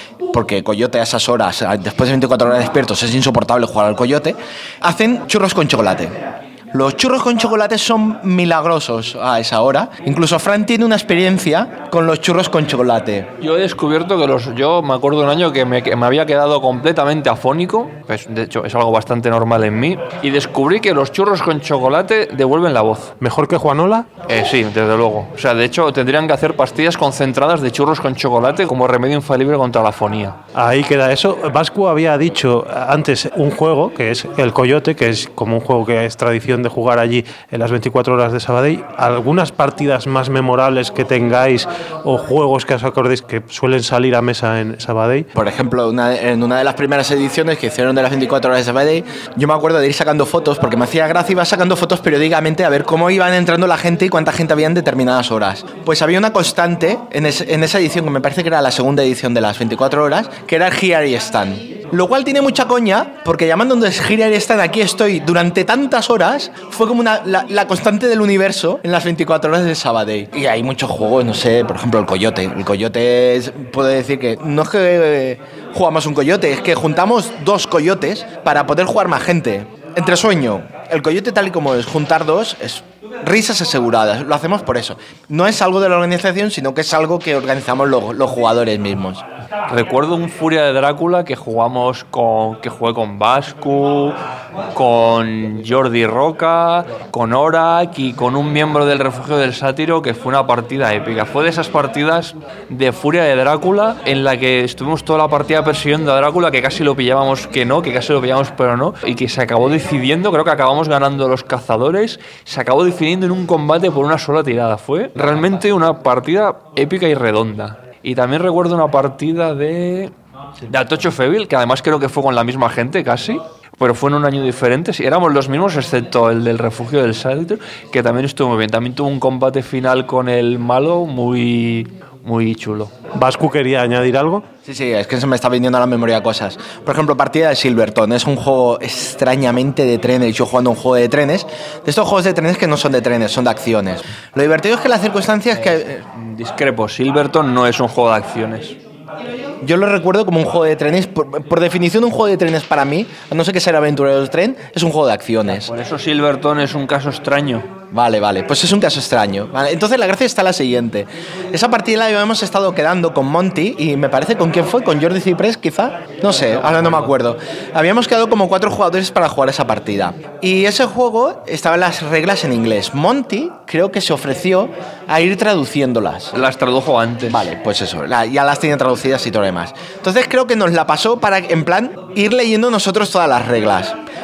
porque Coyote a esas horas, después de 24 horas despiertos, es insoportable jugar al Coyote, hacen churros con chocolate. Los churros con chocolate son milagrosos a esa hora. Incluso Fran tiene una experiencia con los churros con chocolate. Yo he descubierto que los. Yo me acuerdo un año que me, que me había quedado completamente afónico. Pues, de hecho, es algo bastante normal en mí. Y descubrí que los churros con chocolate devuelven la voz. ¿Mejor que Juanola? Eh, sí, desde luego. O sea, de hecho, tendrían que hacer pastillas concentradas de churros con chocolate como remedio infalible contra la afonía. Ahí queda eso. Vasco había dicho antes un juego que es el Coyote, que es como un juego que es tradición de jugar allí en las 24 horas de Sabadell. ¿Algunas partidas más memorables que tengáis o juegos que os acordéis que suelen salir a mesa en Sabadell? Por ejemplo, una- en una de las primeras ediciones que hicieron de las 24 horas de Sabadell, yo me acuerdo de ir sacando fotos, porque me hacía gracia, iba sacando fotos periódicamente a ver cómo iban entrando la gente y cuánta gente había en determinadas horas. Pues había una constante en, es- en esa edición, que me parece que era la segunda edición de las 24 horas, que era el Here y Stand. Lo cual tiene mucha coña, porque llamando donde Here y Stand, aquí estoy durante tantas horas, fue como la, constante del universo en las 24 horas de Sabadell. Y hay muchos juegos, no sé, por ejemplo, el Coyote. El Coyote es- puedo decir que no es que jugamos un Coyote, es que juntamos dos Coyotes para poder jugar más gente. Entre sueño, el Coyote tal y como es juntar dos, es risas aseguradas. Lo hacemos por eso. No es algo de la organización, sino que es algo que organizamos los, jugadores mismos. Recuerdo un Furia de Drácula que jugamos con. que jugué con Vasco, con Jordi Roca, con Orak y con un miembro del refugio del sátiro que fue una partida épica. Fue de esas partidas de Furia de Drácula en la que estuvimos toda la partida persiguiendo a Drácula, que casi lo pillábamos que no, que casi lo pillamos pero no, y que se acabó decidiendo, creo que acabamos ganando los cazadores, se acabó definiendo en un combate por una sola tirada. Fue realmente una partida épica y redonda. Y también recuerdo una partida de, de Atocho Fevil, que además creo que fue con la misma gente casi, pero fue en un año diferente. Sí, éramos los mismos, excepto el del refugio del Sátiro, que también estuvo muy bien. También tuvo un combate final con el malo muy, muy chulo. ¿Vasco quería añadir algo? Sí, sí, es que se me está viniendo a la memoria cosas. Por ejemplo, partida de Silverton. Es un juego extrañamente de trenes. Yo jugando un juego de trenes. De estos juegos de trenes que no son de trenes, son de acciones. Lo divertido es que la circunstancia es que... Discrepo, Silverton no es un juego de acciones. Yo lo recuerdo como un juego de trenes. Por, por definición, un juego de trenes para mí, a no ser que sea aventurero del tren, es un juego de acciones. Por eso Silverton es un caso extraño. Vale, vale, pues es un caso extraño. Vale, entonces la gracia está la siguiente. Esa partida la hemos estado quedando con Monty y me parece con quién fue, con Jordi Ciprés quizá. No sé, ahora no me acuerdo. Habíamos quedado como cuatro jugadores para jugar esa partida. Y ese juego estaba en las reglas en inglés. Monty creo que se ofreció a ir traduciéndolas. Las tradujo antes. Vale, pues eso, la- ya las tenía traducidas y todo lo demás. Entonces creo que nos la pasó para, en plan, ir leyendo nosotros todas las reglas.